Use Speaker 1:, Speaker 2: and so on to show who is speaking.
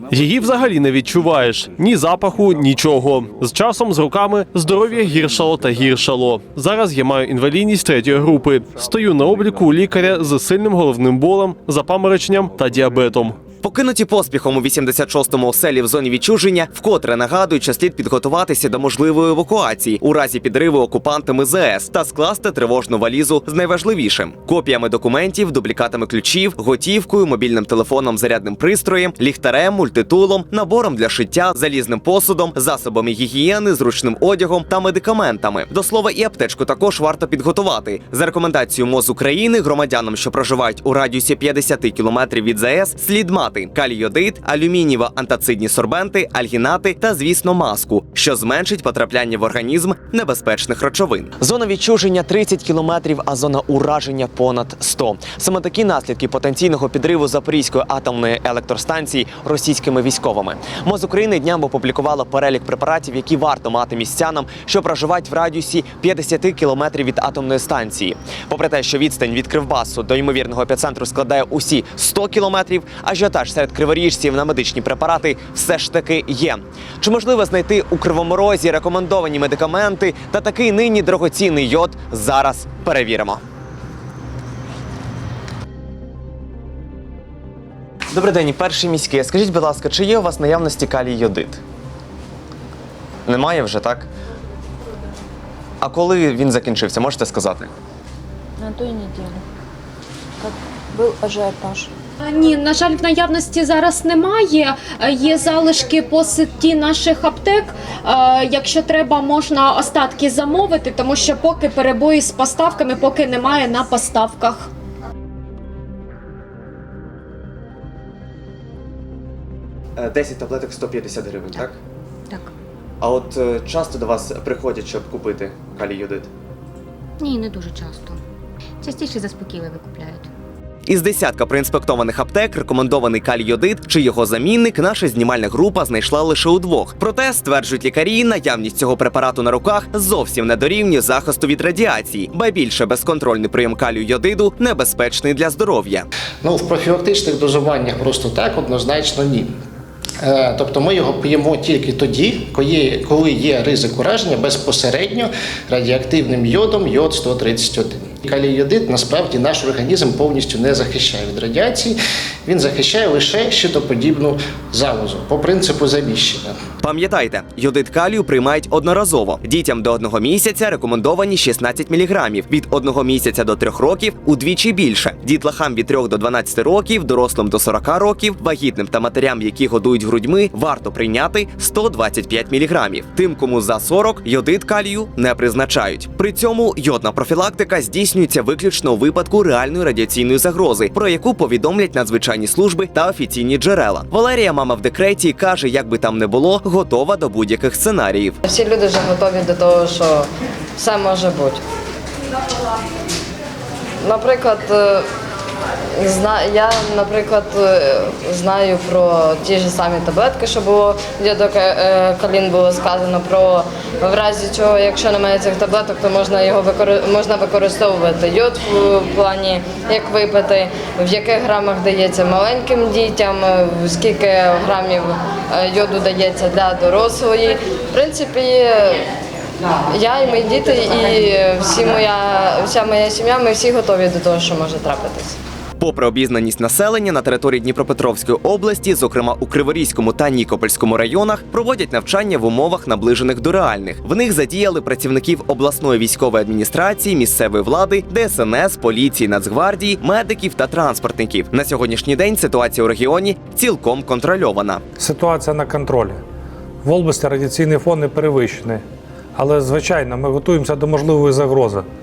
Speaker 1: Її взагалі не відчуваєш ні запаху, нічого. З часом з руками здоров'я гіршало та гіршало. Зараз я маю інвалідність третьої групи. Стою на обліку у лікаря з сильним головним болем, запамороченням та діабетом.
Speaker 2: Покинуті поспіхом у 86-му оселі в зоні відчуження вкотре нагадують, що слід підготуватися до можливої евакуації у разі підриву окупантами ЗС та скласти тривожну валізу з найважливішим копіями документів, дублікатами ключів, готівкою, мобільним телефоном, зарядним пристроєм, ліхтарем, мультитулом, набором для шиття, залізним посудом, засобами гігієни, зручним одягом та медикаментами. До слова, і аптечку також варто підготувати. За рекомендацією МОЗ України громадянам, що проживають у радіусі 50 кілометрів від ЗАЕС, слід мати калійодит, алюмінієво антацидні сорбенти, альгінати та, звісно, маску, що зменшить потрапляння в організм небезпечних речовин. Зона відчуження 30 кілометрів, а зона ураження понад 100. Саме такі наслідки потенційного підриву Запорізької атомної електростанції російськими військовими. МОЗ України дням опублікувала перелік препаратів, які варто мати містянам, що проживають в радіусі 50 кілометрів від атомної станції. Попри те, що відстань від Кривбасу до ймовірного епіцентру складає усі 100 кілометрів, ажіотаж серед криворіжців на медичні препарати все ж таки є. Чи можливо знайти у кривоморозі рекомендовані медикаменти та такий нині дорогоцінний йод? Зараз перевіримо. Добрий день, перший міський. Скажіть, будь ласка, чи є у вас наявності калій йодит? Немає вже, так? А коли він закінчився, можете сказати?
Speaker 3: На той неделе. Как был ажиотаж.
Speaker 4: А, Ні, на жаль, в наявності зараз немає. Е, Є залишки по сеті наших аптек. Е, Якщо треба, можна остатки замовити, тому що поки перебої з поставками, поки немає на поставках.
Speaker 2: Е, 10 таблеток 150 гривень, так?
Speaker 3: Так.
Speaker 2: А от е, часто до вас приходять, щоб купити калій йодит?
Speaker 5: Ні, не дуже часто. Частіше заспокійливі купляють.
Speaker 2: Із десятка проінспектованих аптек рекомендований калій-йодит чи його замінник наша знімальна група знайшла лише у двох. Проте стверджують лікарі, наявність цього препарату на руках зовсім не дорівнює захисту від радіації, ба більше безконтрольний прийом калію йодиду небезпечний для здоров'я.
Speaker 6: Ну, в профілактичних дозуваннях просто так однозначно ні. Е, Тобто ми його п'ємо тільки тоді, коли є ризик ураження безпосередньо радіоактивним йодом йод 131. Калій-йодит насправді наш організм повністю не захищає від радіації, він захищає лише щитоподібну залозу по принципу заміщення.
Speaker 2: Пам'ятайте, йодит калію приймають одноразово. Дітям до одного місяця рекомендовані 16 мг, від одного місяця до трьох років удвічі більше. Дітлахам від 3 до 12 років, дорослим до 40 років, вагітним та матерям, які годують грудьми, варто прийняти 125 мг. Тим, кому за 40, йодит калію не призначають. При цьому йодна профілактика здійснюється виключно у випадку реальної радіаційної загрози, про яку повідомлять надзвичайні служби та офіційні джерела. Валерія, мама в декреті, каже, як би там не було, готова до будь-яких сценаріїв.
Speaker 7: Всі люди вже готові до того, що все може бути. Наприклад, е, я, наприклад, е, знаю про ті ж самі таблетки, що було дядо Ка- Калін було сказано про в разі чого, якщо немає цих таблеток, то можна його викори- можна використовувати йод в плані, як випити, в яких грамах дається маленьким дітям, е, скільки грамів е, йоду дається для дорослої. В принципі, я і мої діти, і всі моя, вся моя сім'я, ми всі готові до того, що може трапитися.
Speaker 2: Попри обізнаність населення на території Дніпропетровської області, зокрема у Криворізькому та Нікопольському районах, проводять навчання в умовах наближених до реальних. В них задіяли працівників обласної військової адміністрації, місцевої влади, ДСНС, поліції, Нацгвардії, медиків та транспортників. На сьогоднішній день ситуація у регіоні цілком контрольована.
Speaker 8: Ситуація на контролі. В області радіаційний фон не перевищений. Але, звичайно, ми готуємося до можливої загрози.